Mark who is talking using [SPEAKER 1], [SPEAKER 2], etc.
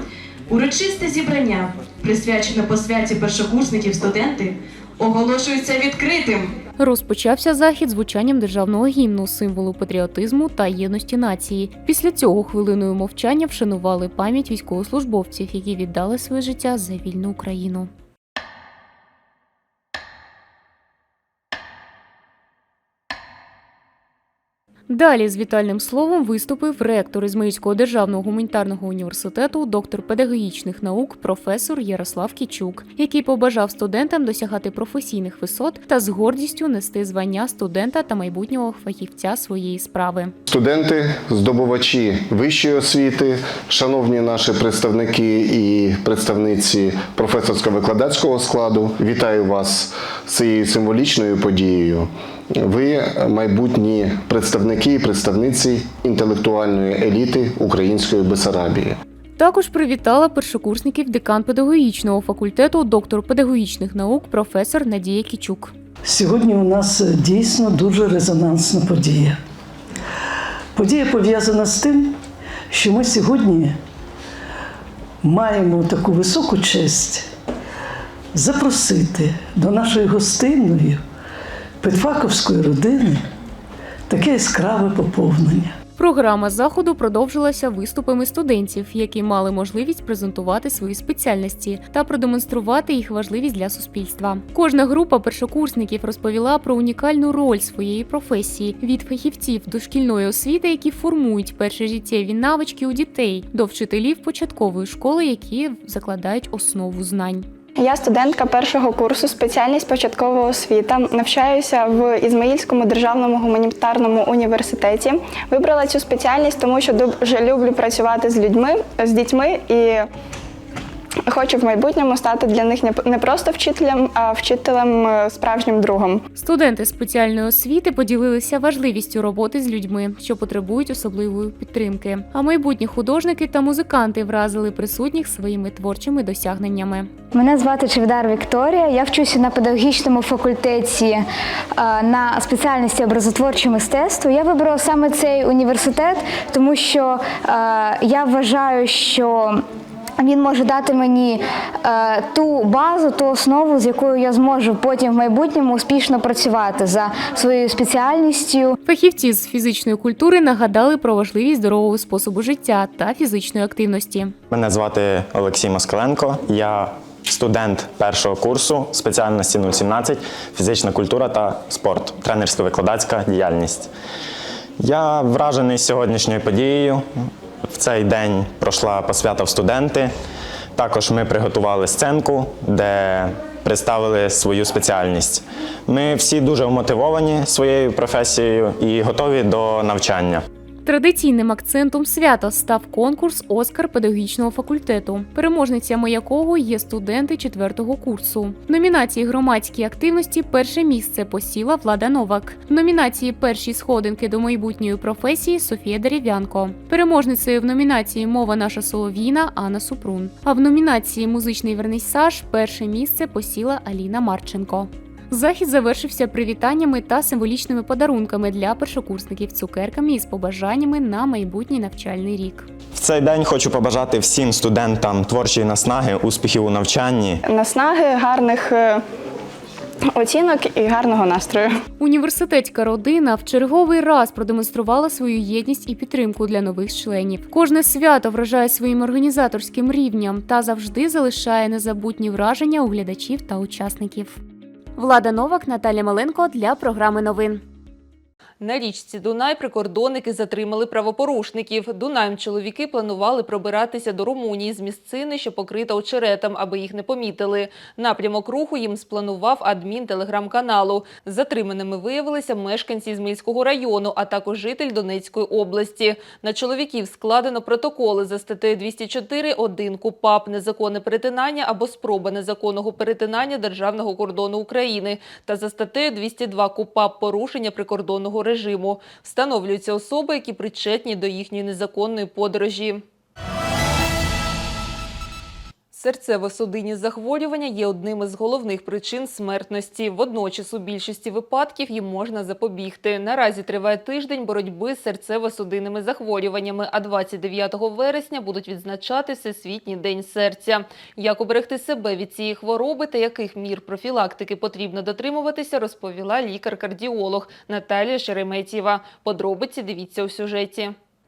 [SPEAKER 1] Урочисте зібрання, присвячене посвяті першокурсників студенти, оголошується відкритим.
[SPEAKER 2] Розпочався захід звучанням державного гімну, символу патріотизму та єдності нації. Після цього хвилиною мовчання вшанували пам'ять військовослужбовців, які віддали своє життя за вільну Україну. Далі з вітальним словом виступив ректор Ізмаїльського державного гуманітарного університету, доктор педагогічних наук, професор Ярослав Кічук, який побажав студентам досягати професійних висот та з гордістю нести звання студента та майбутнього фахівця своєї справи.
[SPEAKER 3] Студенти, здобувачі вищої освіти, шановні наші представники і представниці професорсько-викладацького складу, вітаю вас з цією символічною подією. Ви майбутні представники і представниці інтелектуальної еліти української Бесарабії.
[SPEAKER 2] Також привітала першокурсників декан педагогічного факультету, доктор педагогічних наук, професор Надія Кічук.
[SPEAKER 4] Сьогодні у нас дійсно дуже резонансна подія. Подія пов'язана з тим, що ми сьогодні маємо таку високу честь запросити до нашої гостинної педфаковської родини таке яскраве поповнення.
[SPEAKER 2] Програма заходу продовжилася виступами студентів, які мали можливість презентувати свої спеціальності та продемонструвати їх важливість для суспільства. Кожна група першокурсників розповіла про унікальну роль своєї професії від фахівців дошкільної освіти, які формують перші життєві навички у дітей, до вчителів початкової школи, які закладають основу знань.
[SPEAKER 5] Я студентка першого курсу, спеціальність початкова освіта. Навчаюся в Ізмаїльському державному гуманітарному університеті. Вибрала цю спеціальність, тому що дуже люблю працювати з людьми, з дітьми і хочу в майбутньому стати для них не- просто вчителем, а вчителем е, справжнім другом.
[SPEAKER 2] Студенти спеціальної освіти поділилися важливістю роботи з людьми, що потребують особливої підтримки. А майбутні художники та музиканти вразили присутніх своїми творчими досягненнями.
[SPEAKER 6] Мене звати Чевдар Вікторія. Я вчуся на педагогічному факультеті е, на спеціальності образотворче мистецтво. Я вибрала саме цей університет, тому що е, я вважаю, що він може дати мені е, ту базу, ту основу, з якою я зможу потім в майбутньому успішно працювати за своєю спеціальністю.
[SPEAKER 2] Фахівці з фізичної культури нагадали про важливість здорового способу життя та фізичної активності.
[SPEAKER 7] Мене звати Олексій Москаленко. Я студент першого курсу спеціальності 017 фізична культура та спорт, тренерсько-викладацька діяльність. Я вражений сьогоднішньою подією. В цей день пройшла посвята в студенти. Також ми приготували сценку, де представили свою спеціальність. Ми всі дуже вмотивовані своєю професією і готові до навчання.
[SPEAKER 2] Традиційним акцентом свята став конкурс Оскар педагогічного факультету, переможницями якого є студенти четвертого курсу. В номінації громадські активності перше місце посіла Влада Новак. В номінації перші сходинки до майбутньої професії Софія Дерев'янко. Переможницею в номінації Мова наша солов'їна Анна Супрун. А в номінації Музичний вернісаж перше місце посіла Аліна Марченко. Захід завершився привітаннями та символічними подарунками для першокурсників цукерками із побажаннями на майбутній навчальний рік.
[SPEAKER 7] В цей день хочу побажати всім студентам творчої наснаги, успіхів у навчанні
[SPEAKER 5] Наснаги, гарних е, оцінок і гарного настрою.
[SPEAKER 2] Університетська родина в черговий раз продемонструвала свою єдність і підтримку для нових членів. Кожне свято вражає своїм організаторським рівнем та завжди залишає незабутні враження у глядачів та учасників. Влада Новак, Наталя Маленко для програми новин.
[SPEAKER 8] На річці Дунай прикордонники затримали правопорушників. Дунаєм чоловіки планували пробиратися до Румунії з місцини, що покрита очеретом, аби їх не помітили. Напрямок руху їм спланував адмін телеграм-каналу. Затриманими виявилися мешканці Ізмаїльського району, а також житель Донецької області. На чоловіків складено протоколи за статтею 204 1 КУПАП незаконне перетинання або спроба незаконного перетинання державного кордону України та за статтею 202 КУПАП порушення прикордонного режиму. Встановлюються особи, які причетні до їхньої незаконної подорожі. Серцево-судинні захворювання є одним із головних причин смертності. Водночас у більшості випадків їм можна запобігти. Наразі триває тиждень боротьби з серцево-судинними захворюваннями, а 29 вересня будуть відзначати Всесвітній день серця. Як уберегти себе від цієї хвороби та яких мір профілактики потрібно дотримуватися, розповіла лікар-кардіолог Наталія Шереметєва. Подробиці дивіться у сюжеті.